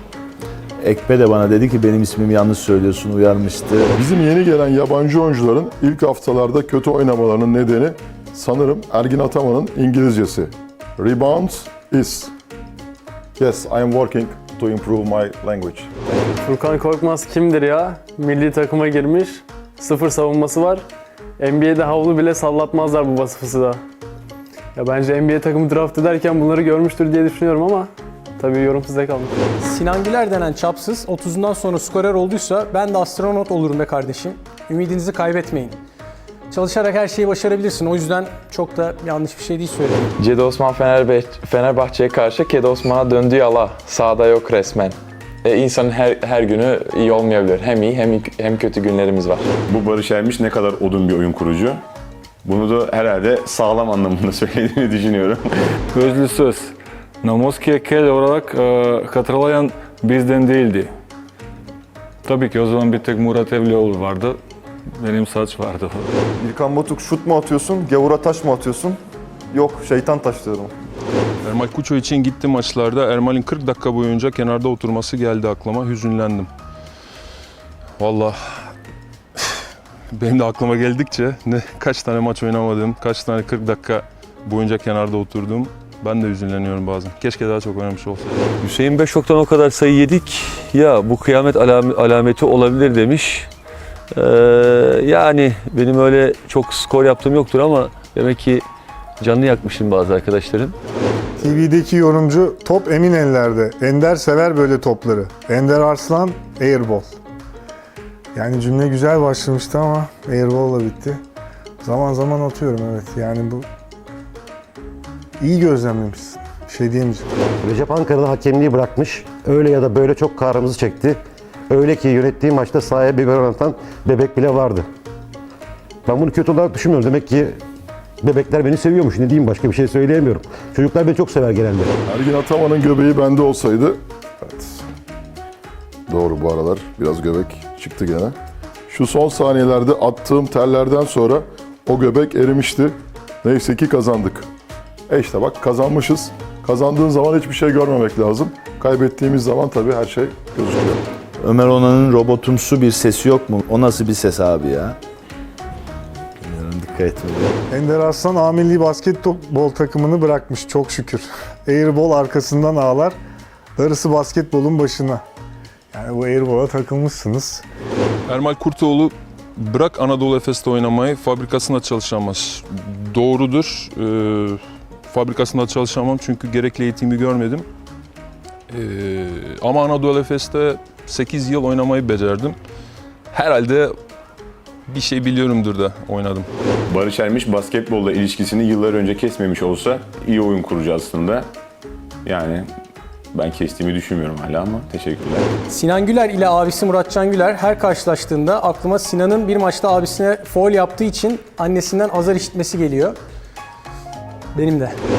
Ekpe de bana dedi ki benim ismimi yanlış söylüyorsun uyarmıştı. Bizim yeni gelen yabancı oyuncuların ilk haftalarda kötü oynamalarının nedeni sanırım Ergin Ataman'ın İngilizcesi. Rebounds is. Yes, I am working to improve my language. Furkan Korkmaz kimdir ya? Milli takıma girmiş. Sıfır savunması var. NBA'de havlu bile sallatmazlar bu vasıfısı da. Ya bence NBA takımı draft ederken bunları görmüştür diye düşünüyorum ama tabii yorum size kalmış. Sinan Güler denen çapsız 30'undan sonra skorer olduysa ben de astronot olurum be kardeşim. Ümidinizi kaybetmeyin. Çalışarak her şeyi başarabilirsin. O yüzden çok da yanlış bir şey değil söylediğim. Cedi Osman Fenerbahçe'ye karşı Kedi Osman'a döndü yala. Sahada yok resmen. E, insanın her, her günü iyi olmayabilir. Hem iyi hem, hem kötü günlerimiz var. Bu Barış Ermiş ne kadar odun bir oyun kurucu. Bunu da herhalde sağlam anlamında söylediğini düşünüyorum. Özlü söz. Namoski'ye kel olarak e, katılayan bizden değildi. Tabii ki o zaman bir tek Murat Evlioğlu vardı. Benim saç vardı. İlkan Batuk şut mu atıyorsun, gavura taş mı atıyorsun? Yok, şeytan taş diyorum. Ermal Kuço için gitti maçlarda. Ermal'in 40 dakika boyunca kenarda oturması geldi aklıma. Hüzünlendim. Vallahi benim de aklıma geldikçe ne kaç tane maç oynamadım, kaç tane 40 dakika boyunca kenarda oturdum. Ben de hüzünleniyorum bazen. Keşke daha çok oynamış olsaydım. Hüseyin Beşok'tan o kadar sayı yedik ya bu kıyamet alam- alameti olabilir demiş. Ee, yani benim öyle çok skor yaptığım yoktur ama demek ki canını yakmışım bazı arkadaşların. TV'deki yorumcu top emin ellerde. Ender sever böyle topları. Ender Arslan Airball. Yani cümle güzel başlamıştı ama Airball'la bitti. Zaman zaman atıyorum evet. Yani bu iyi gözlemlemişsin. Şey diyemeyeceğim. Recep Ankara'da hakemliği bırakmış. Öyle ya da böyle çok kahrımızı çekti. Öyle ki yönettiği maçta sahaya gol atan bebek bile vardı. Ben bunu kötü olarak düşünmüyorum. Demek ki bebekler beni seviyormuş. Ne diyeyim başka bir şey söyleyemiyorum. Çocuklar beni çok sever genelde. Ergin Ataman'ın göbeği bende olsaydı... Evet. Doğru bu aralar biraz göbek çıktı gene. Şu son saniyelerde attığım terlerden sonra o göbek erimişti. Neyse ki kazandık. E işte bak kazanmışız. Kazandığın zaman hiçbir şey görmemek lazım. Kaybettiğimiz zaman tabii her şey gözüküyor. Ömer Onan'ın robotumsu bir sesi yok mu? O nasıl bir ses abi ya? Dikkat etmedim. Ender Arslan A basketbol takımını bırakmış çok şükür. Airball arkasından ağlar. Darısı basketbolun başına. Yani bu Airball'a takılmışsınız. Ermal Kurtoğlu bırak Anadolu Efes'te oynamayı, fabrikasında çalışamaz. Doğrudur. Ee, fabrikasında çalışamam çünkü gerekli eğitimi görmedim. Ee, ama Anadolu Efes'te 8 yıl oynamayı becerdim. Herhalde bir şey biliyorumdur da oynadım. Barış Ermiş basketbolla ilişkisini yıllar önce kesmemiş olsa iyi oyun kurucu aslında. Yani ben kestiğimi düşünmüyorum hala ama teşekkürler. Sinan Güler ile abisi Muratcan Güler her karşılaştığında aklıma Sinan'ın bir maçta abisine foul yaptığı için annesinden azar işitmesi geliyor. Benim de.